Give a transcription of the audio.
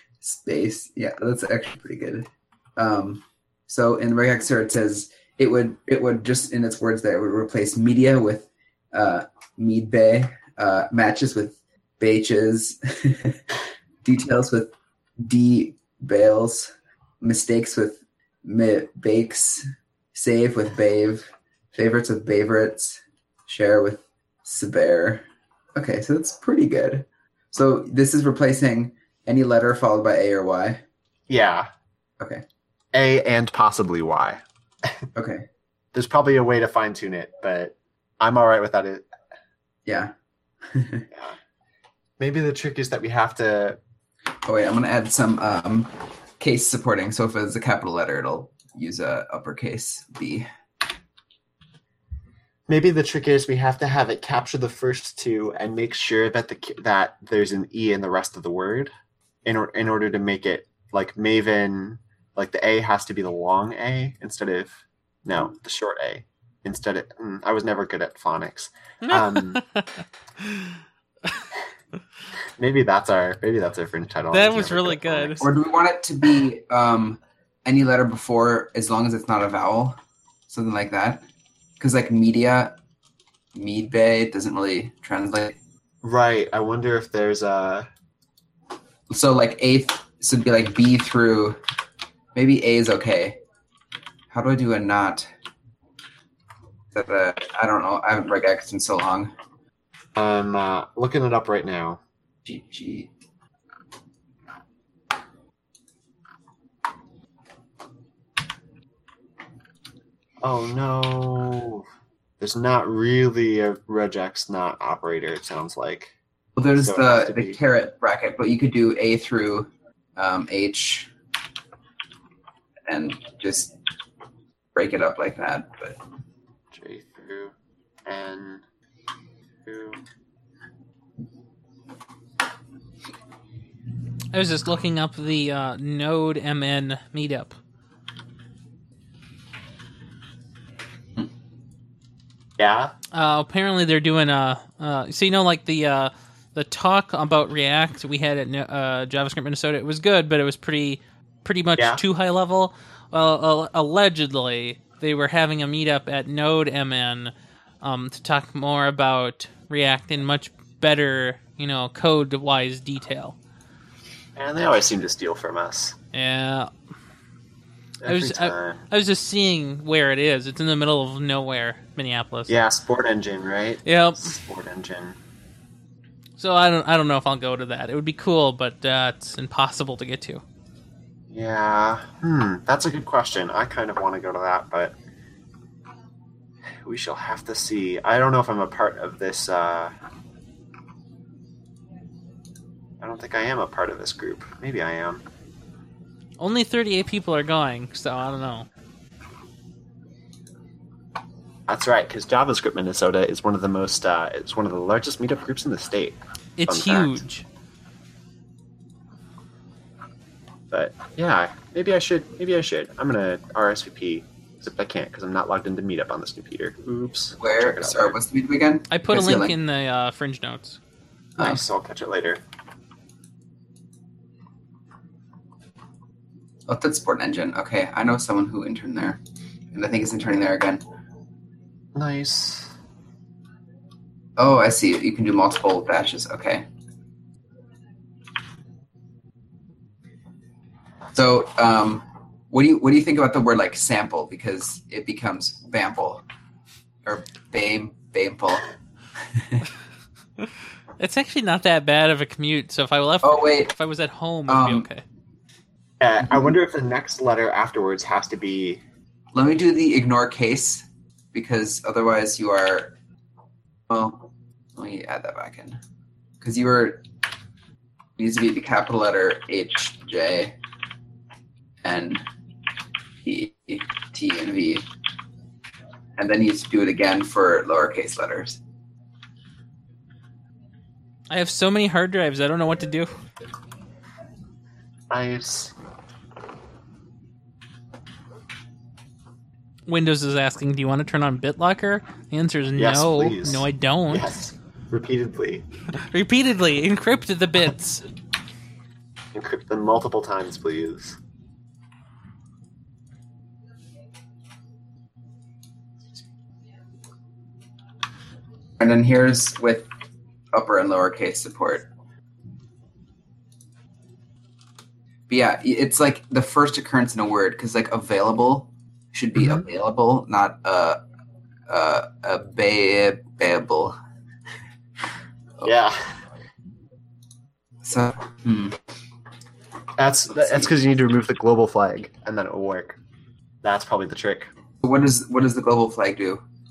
Space. Yeah, that's actually pretty good. Um so in regexer it says it would it would just in its words there it would replace media with uh mead bay, uh matches with baches, details with d bales, mistakes with mi- bakes, save with bave, favorites with favorites, share with sever. Okay, so that's pretty good. So this is replacing any letter followed by A or Y. Yeah, Okay. A and possibly Y. Okay. there's probably a way to fine tune it, but I'm all right without it. Yeah. Yeah. Maybe the trick is that we have to. Oh wait, I'm gonna add some um, case supporting. So if it's a capital letter, it'll use a uppercase B. Maybe the trick is we have to have it capture the first two and make sure that the ki- that there's an e in the rest of the word, in or, in order to make it like Maven, like the a has to be the long a instead of no the short a instead of. Mm, I was never good at phonics. Uh. Um, maybe that's our maybe that's our fringe title. I That was never really at good. phonics. Or do we want it to be um, any letter before, as long as it's not a vowel, something like that? Because like media, mead bay doesn't really translate. Right. I wonder if there's a. So like A th- so it'd be like B through. Maybe A is okay. How do I do a not? Is that a, I don't know. I haven't read X in so long. I'm uh, looking it up right now. G G. Oh no. There's not really a regex not operator, it sounds like. Well, there's So it has the to the be- caret bracket, but you could do A through um, H, and just break it up like that. But J through N through I was just looking up the uh, Node MN meetup. Yeah. Uh, apparently, they're doing uh, uh, so you know, like the uh, the talk about React we had at uh, JavaScript Minnesota. It was good, but it was pretty pretty much Yeah. too high level. Well, uh, allegedly, they were having a meetup at Node MN um, to talk more about React in much better, you know, code wise detail. And they always seem to steal from us. Yeah, I Every was- I- time. I was just seeing where it is. It's in the middle of nowhere, Minneapolis. Yeah, Sport Engine, right? Yep. Sport Engine. So I don't I don't know if I'll go to that. It would be cool, but uh, it's impossible to get to. Yeah. Hmm. That's a good question. I kind of want to go to that, but we shall have to see. I don't know if I'm a part of this. Uh... I don't think I am a part of this group. Maybe I am. Only 38 people are going, so I don't know. That's right, because JavaScript Minnesota is one of the most. Uh, it's one of the largest meetup groups in the state. It's Fun fact. huge. But yeah, maybe I should. Maybe I should. I'm gonna RSVP. Except I can't because I'm not logged into Meetup on this computer. Oops. Check it Where? out Sorry, later. what's the meetup again? I put a What's the link in the uh, fringe notes. Oh. Nice. I'll catch it later. Oh, that's Sport Engine. Okay, I know someone who interned there, and I think it's interning there again. Nice. Oh, I see. You can do multiple batches. Okay. So, um, what do you what do you think about the word like sample because it becomes vample or bame bameful? It's actually not that bad of a commute. So if I left, Oh wait, if I was at home, it'd Um, be okay. Yeah, Uh, Mm-hmm. I wonder if the next letter afterwards has to be let me do the ignore case because otherwise you are. Well, let me add that back in because you were it needs to be the capital letter H J N E T and V, and then you just do it again for lowercase letters. I have so many hard drives. I don't know what to do. nice. Windows is asking, "Do you want to turn on BitLocker?" The answer is Yes, no. please. No, I don't. Yes. Repeatedly. Repeatedly encrypt the bits. Encrypt them multiple times, please. And then here's with upper and lowercase support. But yeah, i- it's like the first occurrence in a word because like available should be Mhm. available, not uh uh available. Oh. Yeah. So hmm. That's that's because you need to remove the global flag, and then it will work. That's probably the trick. what does what does the global flag do?